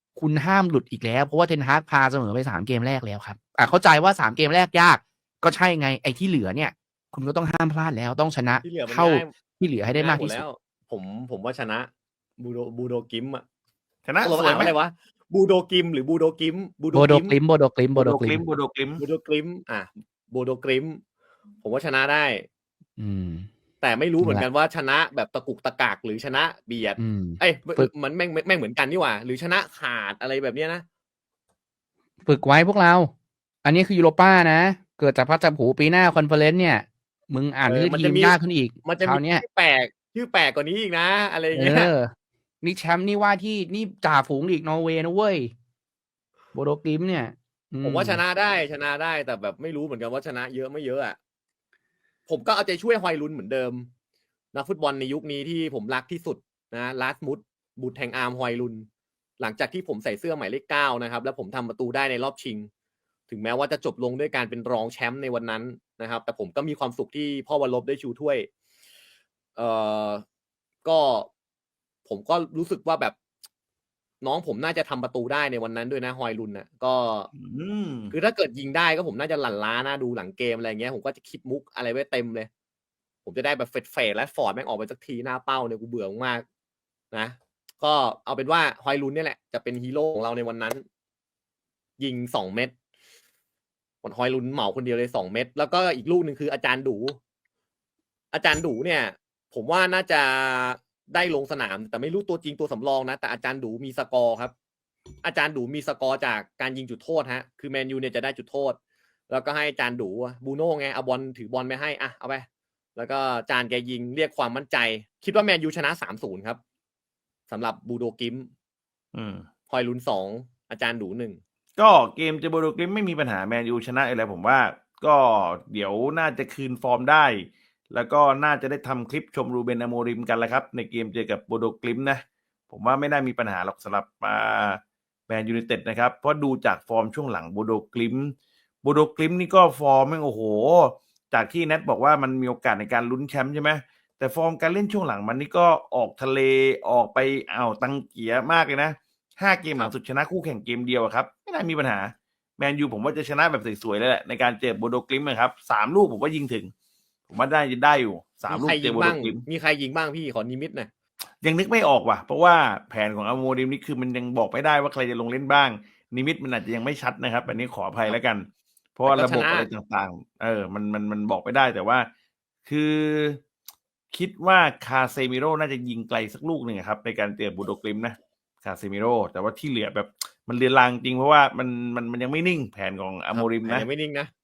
คุณห้ามหลุดอีกแล้ว เพราะว่าเทนฮากพาเสมอไปสามเกมแรกแล้วครับอะเข้าใจว่าสามเกมแรกยาก ก็ใช่ไงไอ้ที่เหลือเนี่ย คุณก็ต้องห้ามพลาดแล้วต้องชนะที่เหลือมันเท่าง่ายที่เหลือให้ได้มากที่สุดแล้วผมผมว่าชนะบูโดบูโดกิมอะชนะเราสวยอ่านไหมว่าอะไรวะ บูโดกิมหรือบูโดกิมโบโดกลิมโบโดกลิมโบโบโดโดกกลิลิมมโบโดกลิมบูโดกลิมอะบูโดกลิมผมว่าชนะได้ อืม แต่ไม่รู้เหมือนกันว่าชนะแบบตะกุกตะกากหรือชนะเบียดอืมเอ้ยฝึกมันแม่งแม่งแม่งเหมือนกันนี่หว่า หรือชนะขาดอะไรแบบเนี้ยนะฝึกไว้พวกเรา อันนี้คือยูโรป้านะ เกิดจากพัดจับหูปีหน้าคอนเฟอเรนซ์เนี่ย มึงอ่านเออชื่อมันทีจะมมียากขึ้นอีกมันจะครามีวเนี้ยชื่อแปลกชื่อแปลกกว่านี้อีกนะ อะไรอย่างเอเงี้ย นี่แชมป์นี่ว่าที่นี่จ่าฝูงลีกนอร์เวย์นะเว้ยโบโดกิมเนี่ยผมว่าชนะได้ชนะได้แต่แบบไม่รู้เหมือนกันว่าชนะเยอะไม่เยอะอะผมก็เอาใจช่วยฮอยลุนเหมือนเดิมนักฟุตบอลในยุคนี้ที่ผมรักที่สุดนะลาสมุดบุตรแห่งอาร์มฮอยลุน หลังจากที่ผมใส่เสื้อหมายเลขเก้านะครับ แล้วผมทำประตูได้ในรอบชิง ถึงแม้ว่าจะจบลงด้วยการเป็นรองแชมป์ในวันนั้นนะครับ แต่ผมก็มีความสุขที่พ่อวันลบได้ชูถ้วย เอ่อก็ ผมก็รู้สึกว่าแบบ น้องผมน่าจะทำประตูได้ในวันนั้นด้วยนะฮอยลุนน่ะก็อืมคือถ้าเกิดยิงได้ก็ผมน่าจะหลั่นล้านะดูหลังเกมอะไรเงี้ย ผมก็จะคิดมุกอะไรไว้เต็มเลย ผมจะได้แบบเฟดเฟดและฟอร์ดแม่งออกไปสักทีหน้าเป้าเนี่ยกูเบื่อมากๆนะก็เอาเป็นว่าฮอยลุนเนี่ยแหละ จะเป็นฮีโร่ของเราในวันนั้น ยิงสองเม็ดผลฮอยลุนเหมาคนเดียวเลยสองเม็ดแล้วก็อีกลูกหนึ่งคืออาจารย์ดู อาจารย์ดูเนี่ย ผมว่าน่าจะ ได้ลงสนาม แต่ไม่รู้ตัวจริงตัวสำรองนะ แต่อาจารย์ดูมีสกอร์ครับ อาจารย์ดูมีสกอร์จากการยิงจุดโทษฮะ คือแมนยูเนี่ยจะได้จุดโทษ แล้วก็ให้อาจารย์ดูอะบูโน่ไงเอาบอลถือบอลไปให้อะเอาไปแล้วก็อาจารย์แกยิงเรียกความมั่นใจ คิดว่าแมนยูชนะสามศูนย์ครับสำหรับบูโดกิมอืมฮอยลุนสองอาจารย์ดูหนึ่งก็เกมเจอโบโดกลิมไม่มีปัญหาแมนยูชนะอะไรผมว่า ก็เดี๋ยวน่าจะคืนฟอร์มได้ แล้วก็น่าจะได้ทำคลิปชมรูเบนอโมริมกันแล้วครับ ในเกมเจอกับโบโดกลิมนะ ผมว่าไม่น่ามีปัญหาหรอกสำหรับแมนยูไนเต็ดนะครับ เพราะดูจากฟอร์มช่วงหลังโบโดกลิมบูโดกลิมนี่ก็ฟอร์มแม่งโอ้โห จากที่แนทบอกว่ามันมีโอกาสในการลุ้นแชมป์ใช่ไหมแต่ฟอร์มการเล่นช่วงหลังมันนี่ก็ออกทะเลออกไปอ่าวตังเกียมากเลยนะห้าเกมหลังสุดชนะคู่แข่งเกมเดียวครับ ไม่น่ามีปัญหาแมนยูผมว่าจะชนะแบบสวยๆเลยแหละในการเจอโบโดกลิมนะครับสามลูกผมว่ายิงถึง ผมว่าได้ได้อยู่สามมีลูกใครเจยิองโบโดบ้างกลิมมีใครยิงบ้างพี่ขอนิมิตหน่อยยังนึกไม่ออกว่ะ เพราะว่าแผนของอโมดิมนี่คือมันยังบอกไม่ได้ว่าใครจะลงเล่นบ้าง นิมิตมันอาจจะยังไม่ชัดนะครับ อันนี้ขออภัยแล้วกัน เพราะว่าระบบอะไรต่างๆ เออ มันมันมันบอกไม่ได้แต่ว่า คือคิดว่าคาเซมิโร่น่าจะยิงไกลสักลูกหนึ่งอะครับในการเตรียมบูโดกลิมนะคาเซมิโร่แต่ว่าที่เหลือแบบมันเรียนลางจริงเพราะว่ามันมันมันยังไม่นิ่งแผนของอโมริมนะยังไม่นิ่งนะ